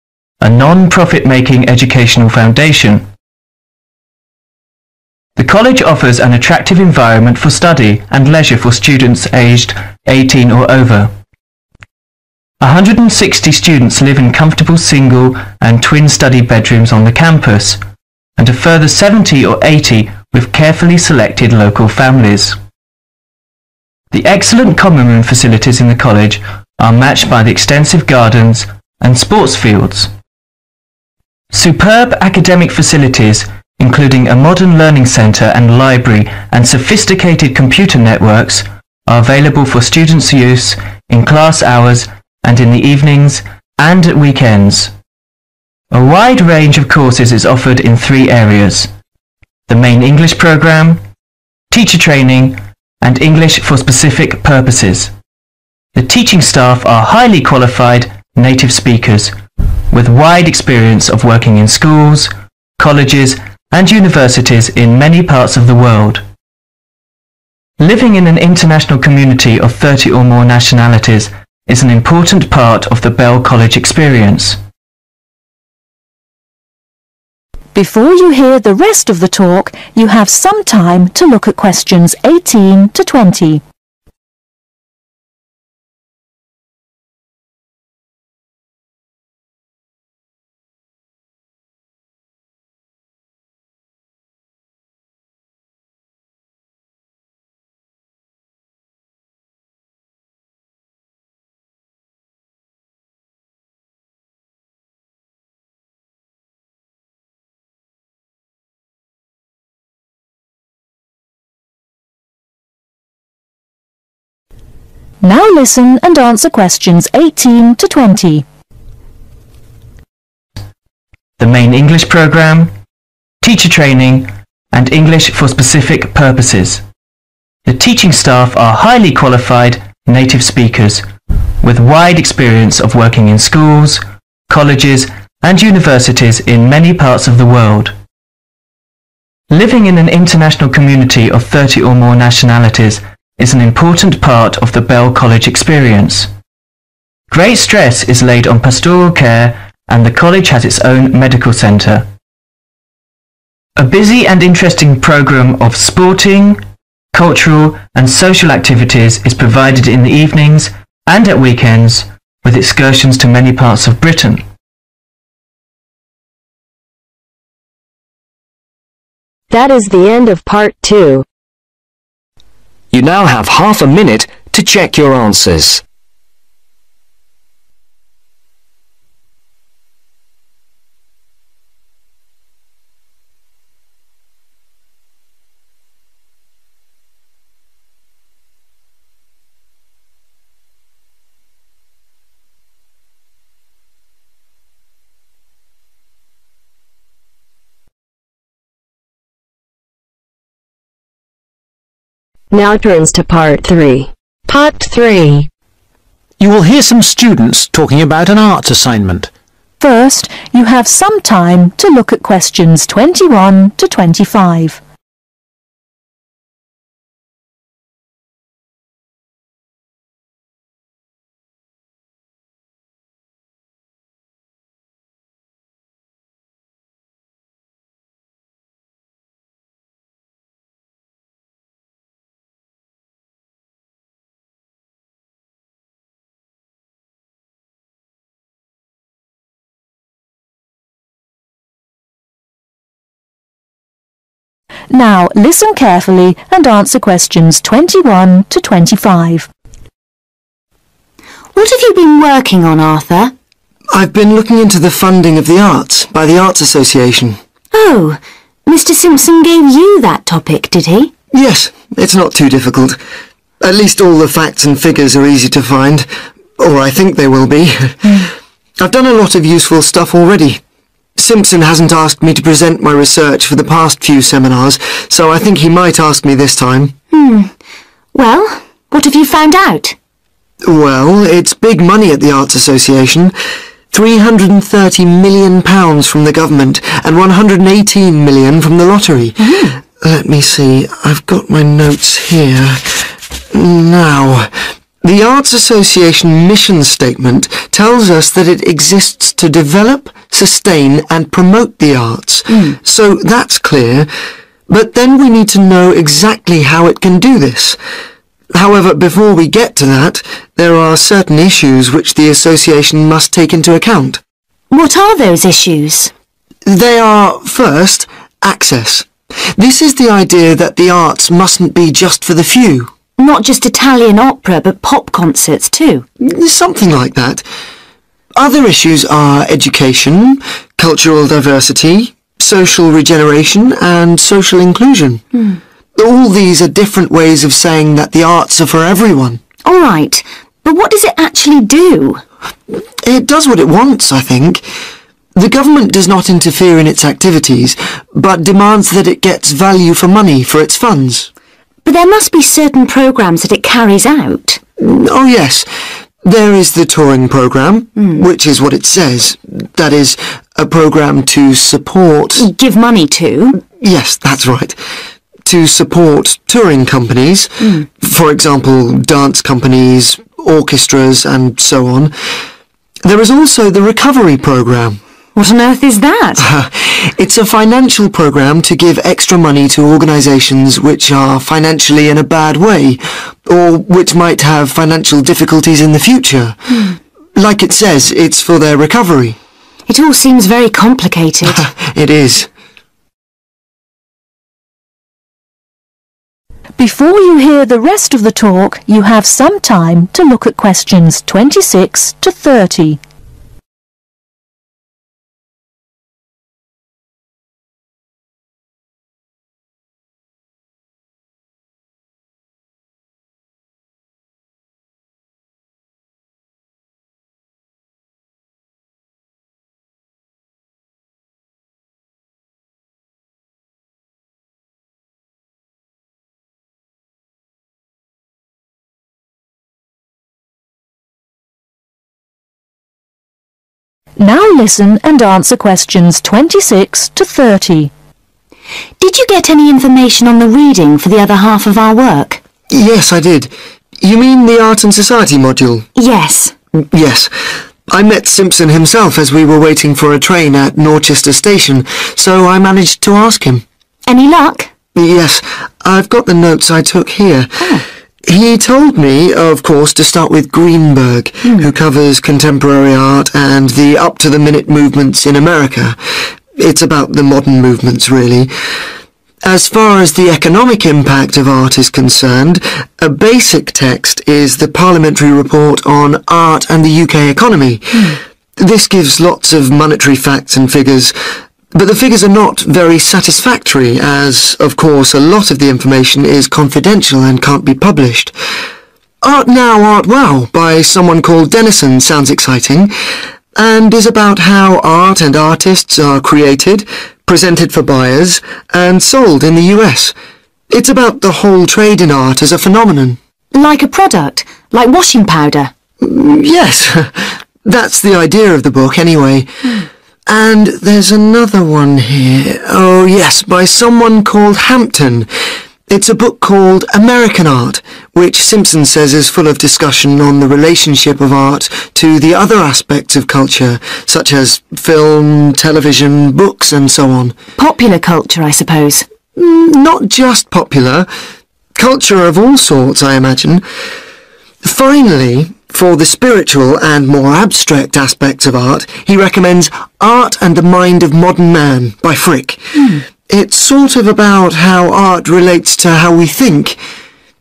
a non-profit making educational foundation. The college offers an attractive environment for study and leisure for students aged 18 or over. 160 students live in comfortable single and twin study bedrooms on the campus, and a further 70 or 80 with carefully selected local families. The excellent common room facilities in the college are matched by the extensive gardens and sports fields. Superb academic facilities, including a modern learning centre and library and sophisticated computer networks, are available for students' use in class hours and in the evenings and at weekends. A wide range of courses is offered in three areas. The main English program, teacher training, and English for specific purposes. The teaching staff are highly qualified native speakers with wide experience of working in schools, colleges and universities in many parts of the world. Living in an international community of 30 or more nationalities is an important part of the Bell College experience. Before you hear the rest of the talk, you have some time to look at questions 18 to 20. Now listen and answer questions 18 to 20. The main English program, teacher training, and English for specific purposes. The teaching staff are highly qualified native speakers with wide experience of working in schools, colleges, and universities in many parts of the world. Living in an international community of 30 or more nationalities is an important part of the Bell College experience. Great stress is laid on pastoral care and the college has its own medical centre. A busy and interesting programme of sporting, cultural and social activities is provided in the evenings and at weekends with excursions to many parts of Britain. That is the end of part 2. You now have half a minute to check your answers. Now turns to part 3. Part 3. You will hear some students talking about an arts assignment. First, you have some time to look at questions 21 to 25. Now listen carefully and answer questions 21 to 25. What have you been working on, Arthur? I've been looking into the funding of the arts by the Arts Association. Oh, Mr Simpson gave you that topic, did he? Yes, it's not too difficult. At least all the facts and figures are easy to find, or I think they will be. Hmm. I've done a lot of useful stuff already. Simpson hasn't asked me to present my research for the past few seminars, so I think he might ask me this time. Hmm. Well, what have you found out? Well, it's big money at the Arts Association. £330 million pounds from the government and £118 million from the lottery. Mm. Let me see, I've got my notes here. Now, the Arts Association mission statement tells us that it exists to develop, sustain and promote the arts. Mm. So that's clear. But then we need to know exactly how it can do this. However, before we get to that, there are certain issues which the association must take into account. What are those issues? They are, first, access. This is the idea that the arts mustn't be just for the few. Not just Italian opera, but pop concerts too. Something like that. Other issues are education, cultural diversity, social regeneration and social inclusion. Hmm. All these are different ways of saying that the arts are for everyone. All right, but what does it actually do? It does what it wants, I think. The government does not interfere in its activities, but demands that it gets value for money for its funds. But there must be certain programmes that it carries out. Oh yes, there is the touring programme, Hmm. which is what it says. That is, a programme to support... Give money to? Yes, that's right. To support touring companies, Hmm. for example, dance companies, orchestras and so on. There is also the recovery programme. What on earth is that? It's a financial programme to give extra money to organisations which are financially in a bad way, or which might have financial difficulties in the future. Hmm. Like it says, it's for their recovery. It all seems very complicated. It is. Before you hear the rest of the talk, you have some time to look at questions 26 to 30. Now listen and answer questions 26 to 30. Did you get any information on the reading for the other half of our work? Yes, I did. You mean the Art and Society module? Yes. Mm, yes. I met Simpson himself as we were waiting for a train at Norchester Station, so I managed to ask him. Any luck? Yes, I've got the notes I took here. Oh. He told me, of course, to start with Greenberg, hmm. who covers contemporary art and the up-to-the-minute movements in America. It's about the modern movements, really. As far as the economic impact of art is concerned, a basic text is the Parliamentary Report on Art and the UK Economy. Hmm. This gives lots of monetary facts and figures, but the figures are not very satisfactory, as, of course, a lot of the information is confidential and can't be published. Art Now, Art Wow by someone called Denison sounds exciting, and is about how art and artists are created, presented for buyers, and sold in the US. It's about the whole trade in art as a phenomenon. Like a product? Like washing powder? Mm, yes, that's the idea of the book anyway. Hmm. And there's another one here. Oh yes, by someone called Hampton. It's a book called American Art, which Simpson says is full of discussion on the relationship of art to the other aspects of culture, such as film, television, books and so on. Popular culture, I suppose. Mm, Not just popular. Culture of all sorts, I imagine. Finally, for the spiritual and more abstract aspects of art, he recommends Art and the Mind of Modern Man by Frick. Hmm. It's sort of about how art relates to how we think.